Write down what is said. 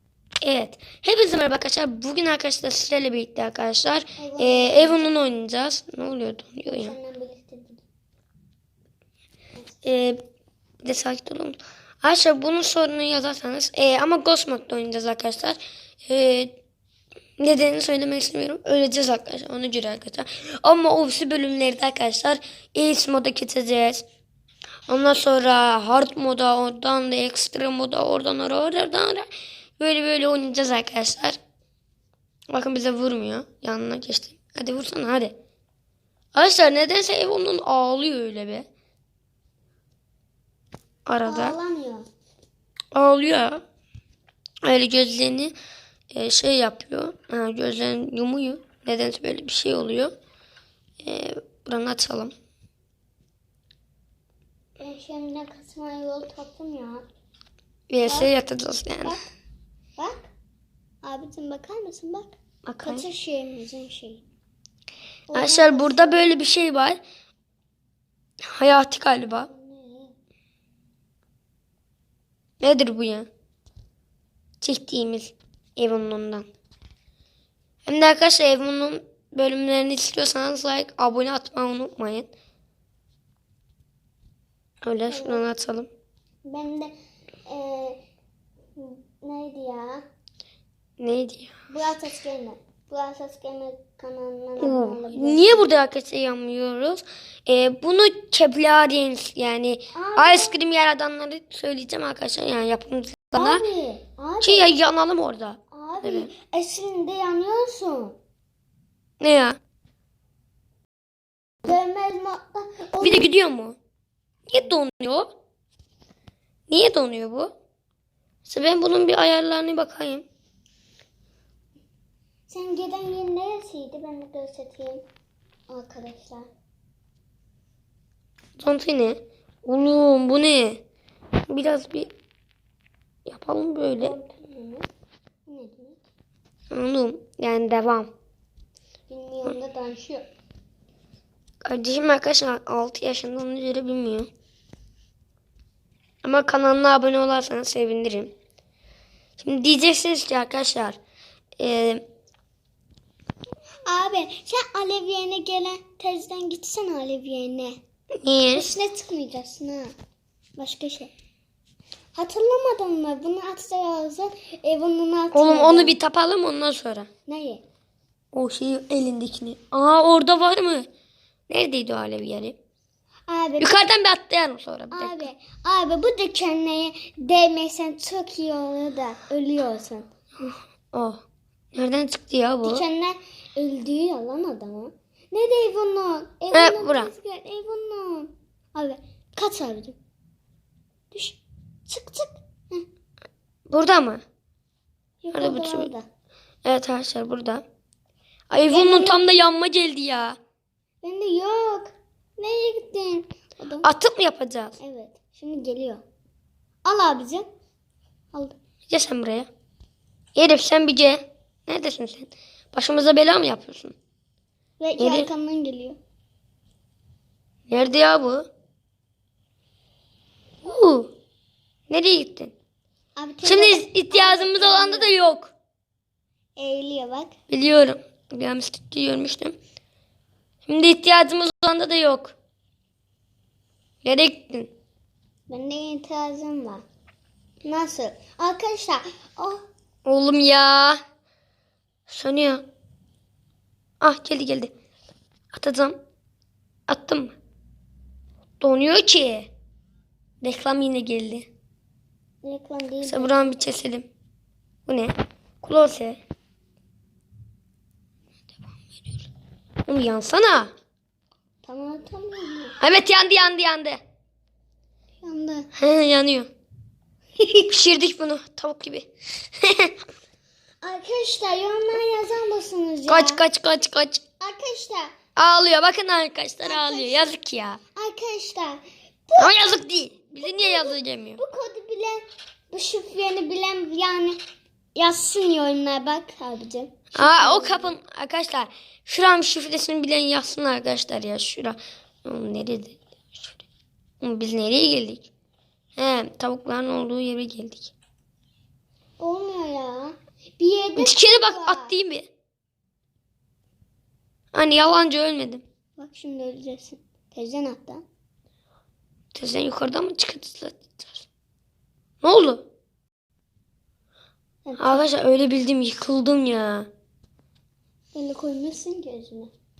Evet. Hepinize merhaba arkadaşlar. Bugün arkadaşlar sizlerle birlikte arkadaşlar. Eyvah. E, Evan'ın oynayacağız. Ne oluyor? Donuyor ya. Senden birlikte gidelim. E, bir de sakin olun. Arkadaşlar bunun sorunu yazarsanız. E, ama Ghost Mode'da oynayacağız arkadaşlar. E, nedenini söylemek istemiyorum. Öleceğiz arkadaşlar. Ona göre arkadaşlar. Ama ofisi bölümlerde arkadaşlar. Ace moda geçeceğiz. Ondan sonra hard moda, oradan da ekstra moda, oradan oraya, oradan oraya. Böyle böyle oynayacağız arkadaşlar. Bakın bize vurmuyor. Yanına geçtim. Hadi vursana hadi. Arkadaşlar nedense ev onun ağlıyor öyle be. Arada. Ağlamıyor. Ağlıyor. Öyle gözlerini e, şey yapıyor. Ha, gözlerini yumuyor. Nedense böyle bir şey oluyor. E, buranı açalım. Ben şimdi kasma yol taptım ya. VS yatacağız yani. Bak. Bak. Abicim bakar mısın bak. Bakayım. Katır şeyimizin şeyi. Arkadaşlar burada böyle bir şey var. Hayati galiba. Nedir bu ya? Çektiğimiz Evan'ın Hem de arkadaşlar Evan'ın bölümlerini istiyorsanız like, abone atmayı unutmayın. Öyle şuradan atalım. Ben de eee neydi ya? Neydi ya? Burak Gamer. Burak Gamer kanalına. Niye burada arkadaşlar yanmıyoruz? Ee, bunu Keplarians yani Aa. ice cream yaradanları söyleyeceğim arkadaşlar yani yapımcılarına. Abi. Abi. Ki ya- yanalım orada. Abi. Evet. Esin'de yanıyorsun. Ne ya? Görmez modda. Bir de gidiyor mu? Niye donuyor? Niye donuyor bu? İşte ben bunun bir ayarlarına bakayım. Sen giden yer neresiydi? Ben de göstereyim. Arkadaşlar. Tontu ne? Oğlum bu ne? Biraz bir yapalım böyle. Oğlum yani devam. Bilmiyorum da danışıyor. Kardeşim arkadaşlar 6 yaşında onu göre bilmiyor. Ama kanalına abone olarsanız sevinirim. Şimdi diyeceksiniz ki arkadaşlar e, Abi sen alev yerine gelen tezden gitsene alev yerine. niye? Üstüne çıkmayacaksın ha. Başka şey. Hatırlamadın mı? Bunu atacağız. Evinin altına. Oğlum onu bir tapalım ondan sonra. Neyi? O şeyi elindekini. Aa orada var mı? Neredeydi o alev yeri? Abi. Yukarıdan bir atlayalım sonra. Bir dakika. Abi. Abi bu dikenliğe değmesen çok iyi olur da ölüyorsun. Oh. Nereden çıktı ya bu? Dikenler öldüğü yalan adamı. Ne de Evon'un? Evon'un. bura. Rüzgar, Evon'un. Abi kaç abicim? Düş. Çık çık. Heh. Burada mı? Yukarıda bu tür- orada. Evet arkadaşlar burada. Ay bunun tam da yanma geldi ya. Bende yok. Nereye. Atıp mı yapacağız? Evet. Şimdi geliyor. Al abicim. Aldım. Gel sen buraya. Herif sen bir gel. Neredesin sen? Başımıza bela mı yapıyorsun? Ve iki Nereye? arkamdan geliyor. Nerede ya bu? Huu. Nereye gittin? Abi Şimdi ihtiyacımız olanda da yok. Eğiliyor bak. Biliyorum. An bisikletçi görmüştüm. Şimdi ihtiyacımız olanda da yok. Nereye gittin? Bende itirazım var. Nasıl? Arkadaşlar oh Oğlum ya. Sönüyor. Ah geldi geldi. Atacağım. Attım mı? Donuyor ki. Reklam yine geldi. reklam değil. Buradan bir keselim. Bu ne? Klose. Devam ediyoruz. Oğlum yansana. Tamam tamam. Evet yandı yandı yandı. Yandı. He, yanıyor. Pişirdik bunu tavuk gibi. Arkadaşlar yorumlara yazar mısınız ya? kaç kaç kaç kaç. Arkadaşlar. Ağlıyor bakın arkadaşlar ağlıyor. Yazık ya. Arkadaşlar. Ama yazık değil. Bize niye yazık demiyor? Bu kodu bilen, bu şifreni bilen yani yazsın yorumlara bak abicim. Aa o kapın arkadaşlar. Şuranın şifresini bilen yazsın arkadaşlar ya. Şura. Nerede? Biz nereye geldik? He tavukların olduğu yere geldik. Olmuyor ya. Bir yerde Dikeni bak var. at değil mi? Hani yalancı ölmedim. Bak şimdi öleceksin. Teyzen hatta. Sen yukarıdan mı çıkarttılar? Ne oldu? Evet. Arkadaşlar öyle bildim yıkıldım ya. Elle koymuşsun gözüne.